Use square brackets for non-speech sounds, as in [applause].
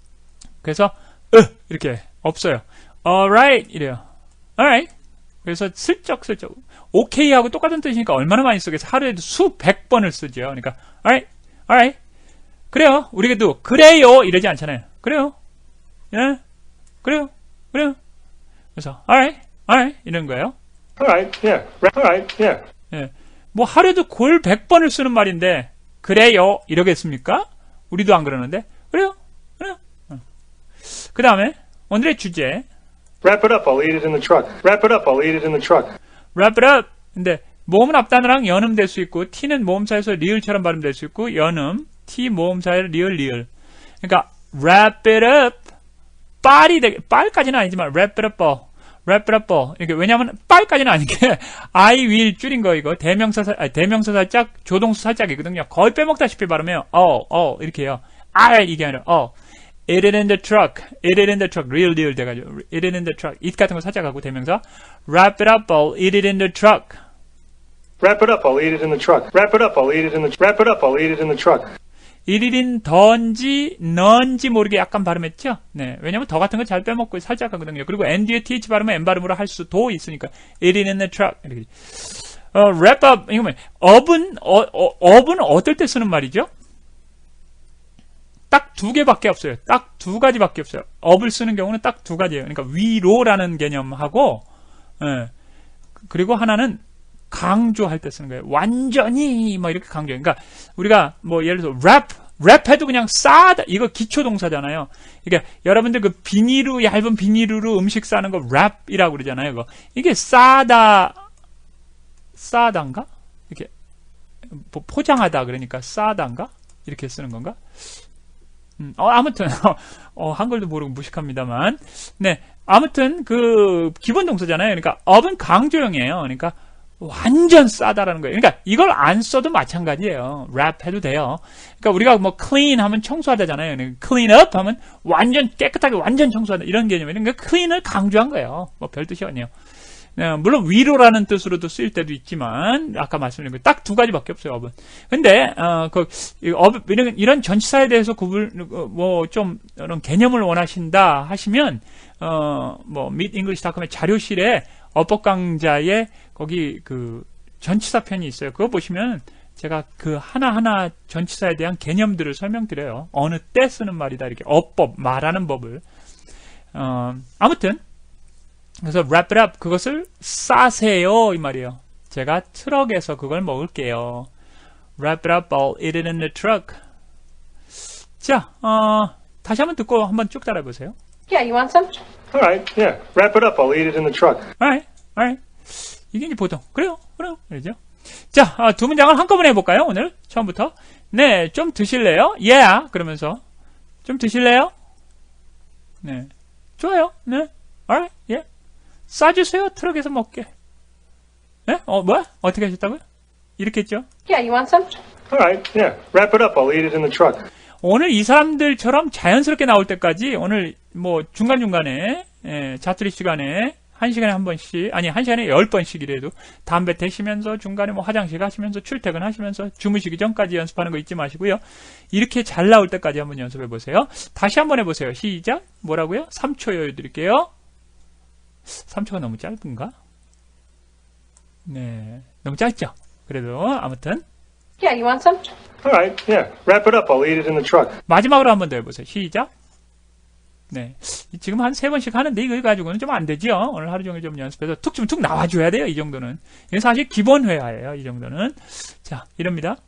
그래서 으 이렇게 없어요. Alright 이래요. Alright. 그래서 슬쩍슬쩍 OK 하고 똑같은 뜻이니까 얼마나 많이 쓰겠어. 하루에도 수백 번을 쓰죠. 그러니까 Alright, Alright. 그래요. 우리가도 그래요 이러지 않잖아요. 그래요. 예, 그래요, 그래요. 그래서 Alright, Alright 이런 거예요. All right, yeah. Wrap, all right, yeah. 예. 뭐 하루에도 골 100번을 쓰는 말인데 그래요 이러겠습니까? 우리도 안 그러는데 그래요 그 다음에 오늘의 주제. Wrap it up. I'll eat it in the truck. Wrap it up. I'll eat it in the truck. wrap it up. 근데 모음은 앞단어랑 연음 될 수 있고 t는 모음사에서 리을처럼 발음될 수 있고 연음 t 모음사의 리을 리을. 그러니까 wrap it up. 빨이 되게 빨까지는 아니지만 wrap it up wrap it up 이게 왜냐면 빨까지는 아닌 게 [laughs] I will 줄인 거 이거. 대명사 살- 아니, 대명사 살짝 조동수 살짝이거든요. 거의 빼먹다시피 발음해요. 어 어 이렇게 해요. I 이게 아니라 어 It in the truck. It in the truck. real deal 돼가지고 It in the truck. it 같은 거 살짝 하고 대명사 wrap it up all. It is in the truck. Wrap it up. I'll eat it in the truck. Wrap it up. I'll eat it in the wrap it up. I'll eat it in the truck. 일일인 던지 넌지 모르게 약간 발음했죠? 네. 왜냐면 더 같은 거 잘 빼먹고 살짝 하거든요. 그리고 N 뒤에 TH 발음은 N 발음으로 할 수도 있으니까. It in the truck. 이렇게. 어, wrap up. 이거 뭐야? up은, 어, 어, up은 어떨 때 쓰는 말이죠? 딱 두 개밖에 없어요. 딱 두 가지밖에 없어요. up을 쓰는 경우는 딱 두 가지예요. 그러니까 위로라는 개념하고, 예. 그리고 하나는 강조할 때 쓰는 거예요. 완전히 뭐 이렇게 강조. 그러니까 우리가 뭐 예를 들어 랩 랩해도 그냥 싸다 이거 기초 동사잖아요. 그러니까 여러분들 그 비닐로 얇은 비닐로 음식 싸는 거 랩이라고 그러잖아요. 이거 이게 싸다 싸단가 이렇게 뭐 포장하다 그러니까 싸단가 이렇게 쓰는 건가? 음, 어, 아무튼 [laughs] 어, 한글도 모르고 무식합니다만 네 아무튼 그 기본 동사잖아요. 그러니까 업은 강조형이에요. 그러니까 완전 싸다라는 거예요. 그러니까 이걸 안 써도 마찬가지예요. 랩 해도 돼요. 그러니까 우리가 뭐 clean 하면 청소하다잖아요. 그러니까 clean up 하면 완전 깨끗하게 완전 청소하다 이런 개념이에요. 그러니까 clean을 강조한 거예요. 뭐 별 뜻이 아니에요. 네, 물론 위로라는 뜻으로도 쓰일 때도 있지만 아까 말씀드린 딱 두 가지밖에 없어요 업은. 근데 어 그 업 이런 이런 전치사에 대해서 구분 뭐 좀 이런 개념을 원하신다 하시면 어뭐 mitenglishdotcom의 자료실에 어법 강좌에 거기 그 전치사 편이 있어요. 그거 보시면 제가 그 하나하나 전치사에 대한 개념들을 설명드려요. 어느 때 쓰는 말이다 이렇게 어법 말하는 법을 어 아무튼 그래서 wrap it up 그것을 싸세요 이 말이에요. 제가 트럭에서 그걸 먹을게요. wrap it up, I'll eat it in the truck. 자, 어, 다시 한번 듣고 한번 쭉 따라해 보세요. Yeah, you want some? All right, yeah. Wrap it up. I'll eat it in the truck. alright, alright. 이게 이제 보통 그래요, 그래요, 그러죠. 자, 아, 두 문장을 한꺼번에 해볼까요? 오늘 처음부터. 네, 좀 드실래요? Yeah. 그러면서 좀 드실래요? 네, 좋아요. 네, alright, yeah. 싸주세요. 트럭에서 먹게. 네? 어, 뭐야? 어떻게 하셨다고요? 이렇게 했죠? Yeah, you want some? All right, yeah. Wrap it up. I'll eat it in the truck. 오늘 이 사람들처럼 자연스럽게 나올 때까지 오늘 뭐 중간중간에 예, 자투리 시간에 한 시간에 한 번씩 아니 한 시간에 열 번씩이라도 담배 대시면서 중간에 뭐 화장실 가시면서 출퇴근하시면서 주무시기 전까지 연습하는 거 잊지 마시고요. 이렇게 잘 나올 때까지 한번 연습해 보세요. 다시 한번 해보세요. 시작. 뭐라고요? 3초 여유 드릴게요. 3초가 너무 짧은가? 네, 너무 짧죠. 그래도 아무튼 Yeah, you want some? All right, yeah. Wrap it up. I'll eat it in the truck. 마지막으로 한 번 더 해보세요. 시작. 네. 지금 한 세 번씩 하는데 이거 가지고는 좀 안 되죠? 오늘 하루 종일 좀 연습해서 툭 좀 툭 나와줘야 돼요. 이 정도는. 이게 사실 기본 회화예요. 이 정도는. 자, 이럽니다.